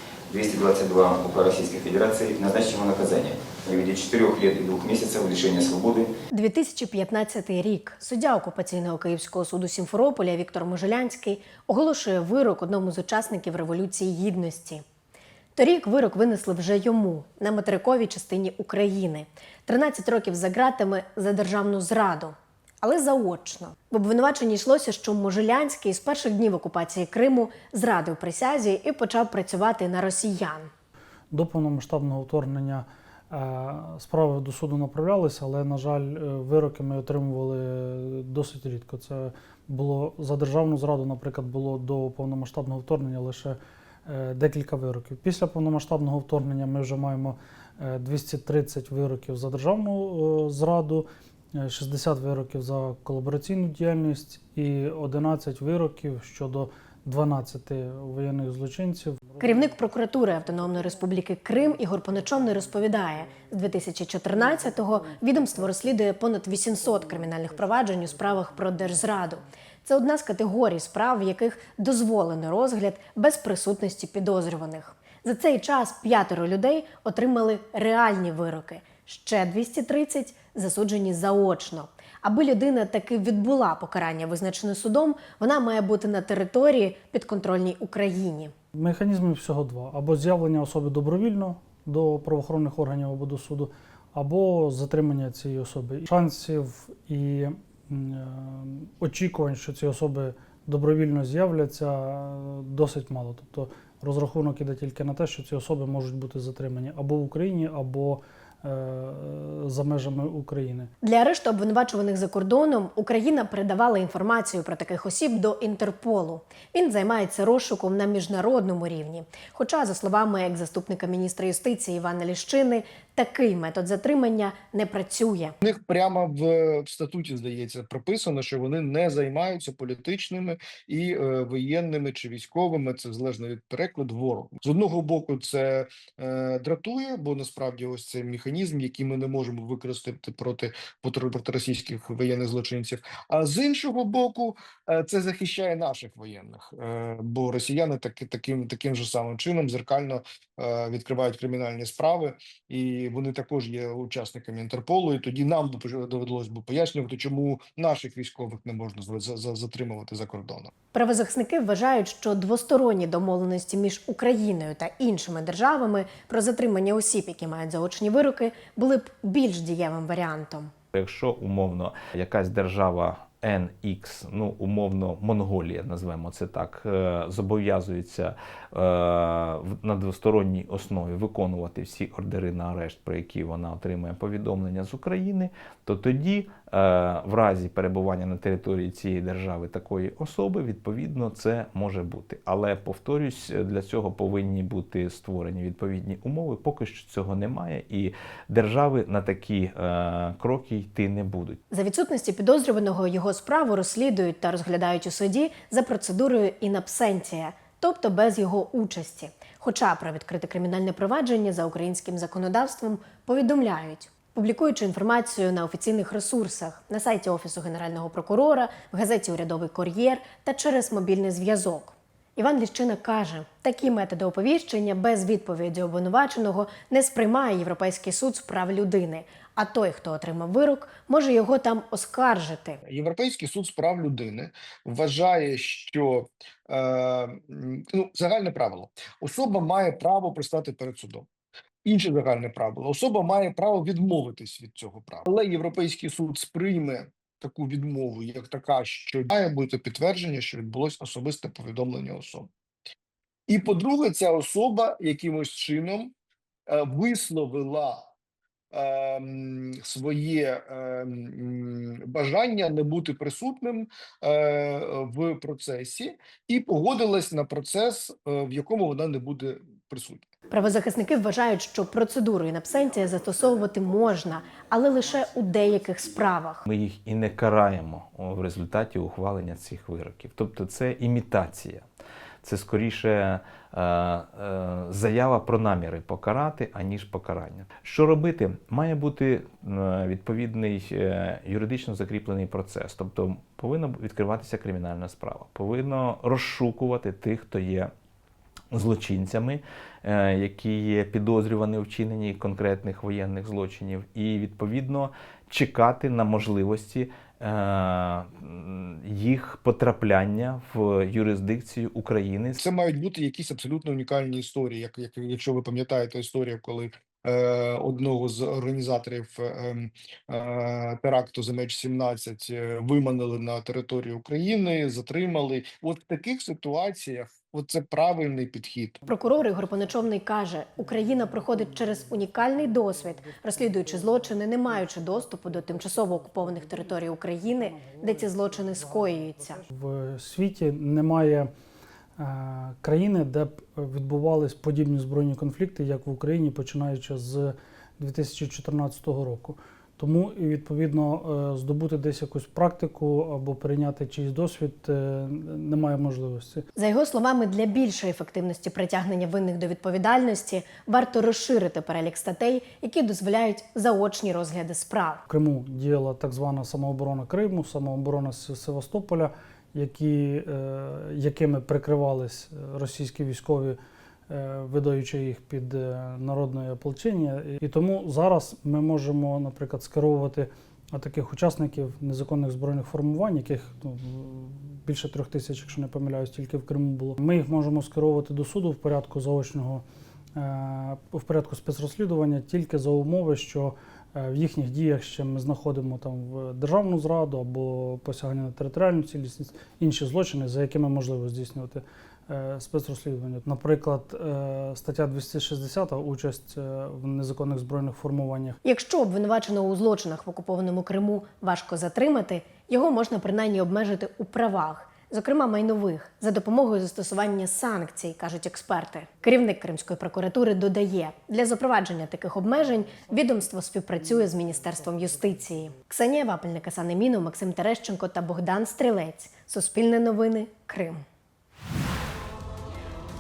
222 УК Российской Федерации назначить ему наказание в виде 4 лет и 2 месяцев лишения свободы 2015 рік суддя окупаційного Київського суду Сімферополя Віктор Можелянський оголошує вирок одному з учасників Революції Гідності. Торік вирок винесли вже йому на материковій частині України. 13 років за ґратами за державну зраду. Але заочно. В обвинуваченні йшлося, що Можелянський з перших днів окупації Криму зрадив присязі і почав працювати на росіян. До повномасштабного вторгнення е, справи до суду направлялися, але, на жаль, е, вироки ми отримували досить рідко. Це було за державну зраду, наприклад, було до повномасштабного вторгнення лише е, декілька вироків. Після повномасштабного вторгнення ми вже маємо е, 230 вироків за державну е, зраду, е, 60 вироків за колабораційну діяльність і 11 вироків щодо 12 воєнних злочинців. Керівник прокуратури Автономної Республіки Крим Ігор Понечовний розповідає, з 2014-го відомство розслідує понад 800 кримінальних проваджень у справах про держзраду. Це одна з категорій справ, в яких дозволено розгляд без присутності підозрюваних. За цей час п'ятеро людей отримали реальні вироки. Ще 230 засуджені заочно. Аби людина таки відбула покарання, визначене судом, вона має бути на території підконтрольній Україні. Механізмів всього два: або з'явлення особи добровільно до правоохоронних органів або до суду, або затримання цієї особи. Шансів і е, очікувань, що ці особи добровільно з'являться, досить мало. Тобто розрахунок іде тільки на те, що ці особи можуть бути затримані або в Україні, або за межами України. Для арешту обвинувачуваних за кордоном Україна передавала інформацію про таких осіб до Інтерполу. Він займається розшуком на міжнародному рівні. Хоча, за словами екс-заступника міністра юстиції Івана Ліщини, такий метод затримання не працює. У них прямо в, в статуті здається прописано, що вони не займаються політичними і е, воєнними чи військовими. Це залежно від перекладу ворогом. З одного боку, це е, дратує, бо насправді ось цей механізм, який ми не можемо використати проти проти, російських воєнних злочинців. А з іншого боку, е, це захищає наших воєнних, е, бо росіяни таки таким таким же самим чином зеркально е, відкривають кримінальні справи і вони також є учасниками Інтерполу. І тоді нам довелось би пояснювати, чому наших військових не можна за- за- за- затримувати за кордоном. Правозахисники вважають, що двосторонні домовленості між Україною та іншими державами про затримання осіб, які мають заочні вироки, були б більш дієвим варіантом. Якщо умовно якась держава NX, ну умовно Монголія, назвемо це так, е, зобов'язується е, на двосторонній основі виконувати всі ордери на арешт, про які вона отримує повідомлення з України, то тоді, е, в разі перебування на території цієї держави такої особи, відповідно, це може бути. Але повторюсь, для цього повинні бути створені відповідні умови. Поки що цього немає, і держави на такі кроки йти не будуть. За відсутності підозрюваного його справу розслідують та розглядають у суді за процедурою інабсенція, тобто без його участі. Хоча про відкрите кримінальне провадження за українським законодавством повідомляють. Публікуючи інформацію на офіційних ресурсах на сайті Офісу Генерального прокурора, в газеті Урядовий кур'єр та через мобільний зв'язок. Іван Ліщина каже, такі методи оповіщення без відповіді обвинуваченого не сприймає Європейський суд з прав людини. А той, хто отримав вирок, може його там оскаржити. Європейський суд з прав людини вважає, що е, ну, загальне правило: особа має право пристати перед судом. Інше загальне правило: особа має право відмовитись від цього права. Але Європейський суд сприйме таку відмову, як така, що має бути підтвердження, що відбулось особисте повідомлення особи. І по-друге, ця особа якимось чином е, висловила своє ем, бажання не бути присутним е, в процесі і погодилась на процес, е, в якому вона не буде присутня. Правозахисники вважають, що процедуру інабсенція застосовувати можна, але лише у деяких справах. Ми їх і не караємо в результаті ухвалення цих вироків. Тобто це імітація. Це скоріше е, е, заява про наміри покарати, аніж покарання. Що робити? Має бути е, відповідний юридично закріплений процес. Тобто повинна відкриватися кримінальна справа, повинно розшукувати тих, хто є злочинцями, які є підозрювані у вчиненні конкретних воєнних злочинів, і відповідно чекати на можливості їх потрапляння в юрисдикцію України. Це мають бути якісь абсолютно унікальні історії, як, як якщо ви пам'ятаєте історію, коли одного з організаторів е, е, теракту за меч 17 е, виманили на територію України, затримали. От в таких ситуаціях, от це правильний підхід. Прокурор Ігор Понечовний каже, Україна проходить через унікальний досвід, розслідуючи злочини, не маючи доступу до тимчасово окупованих територій України, де ці злочини скоюються. В світі немає е, країни, де б відбувались подібні збройні конфлікти, як в Україні, починаючи з 2014 року. Тому і відповідно е, здобути десь якусь практику або перейняти чийсь досвід е, немає можливості. За його словами, для більшої ефективності притягнення винних до відповідальності варто розширити перелік статей, які дозволяють заочні розгляди справ. В Криму діяла так звана самооборона Криму, самооборона Севастополя, які, е, якими прикривались е, російські військові, е, видаючи їх під народне ополчення. І тому зараз ми можемо, наприклад, скеровувати таких учасників незаконних збройних формувань, яких ну, більше трьох тисяч, якщо не помиляюсь, тільки в Криму було. Ми їх можемо скеровувати до суду в порядку заочного. В порядку спецрозслідування тільки за умови, що в їхніх діях ще ми знаходимо там в державну зраду або посягання на територіальну цілісність, інші злочини, за якими можливо здійснювати е, спецрозслідування. Наприклад, е, стаття 260 участь е, в незаконних збройних формуваннях. Якщо обвинуваченого у злочинах в окупованому Криму важко затримати, його можна принаймні обмежити у правах, зокрема майнових, за допомогою застосування санкцій, кажуть експерти. Керівник Кримської прокуратури додає, для запровадження таких обмежень відомство співпрацює з Міністерством юстиції. Ксенія Вапельника Санеміну, Максим Терещенко та Богдан Стрілець. Суспільне новини. Крим.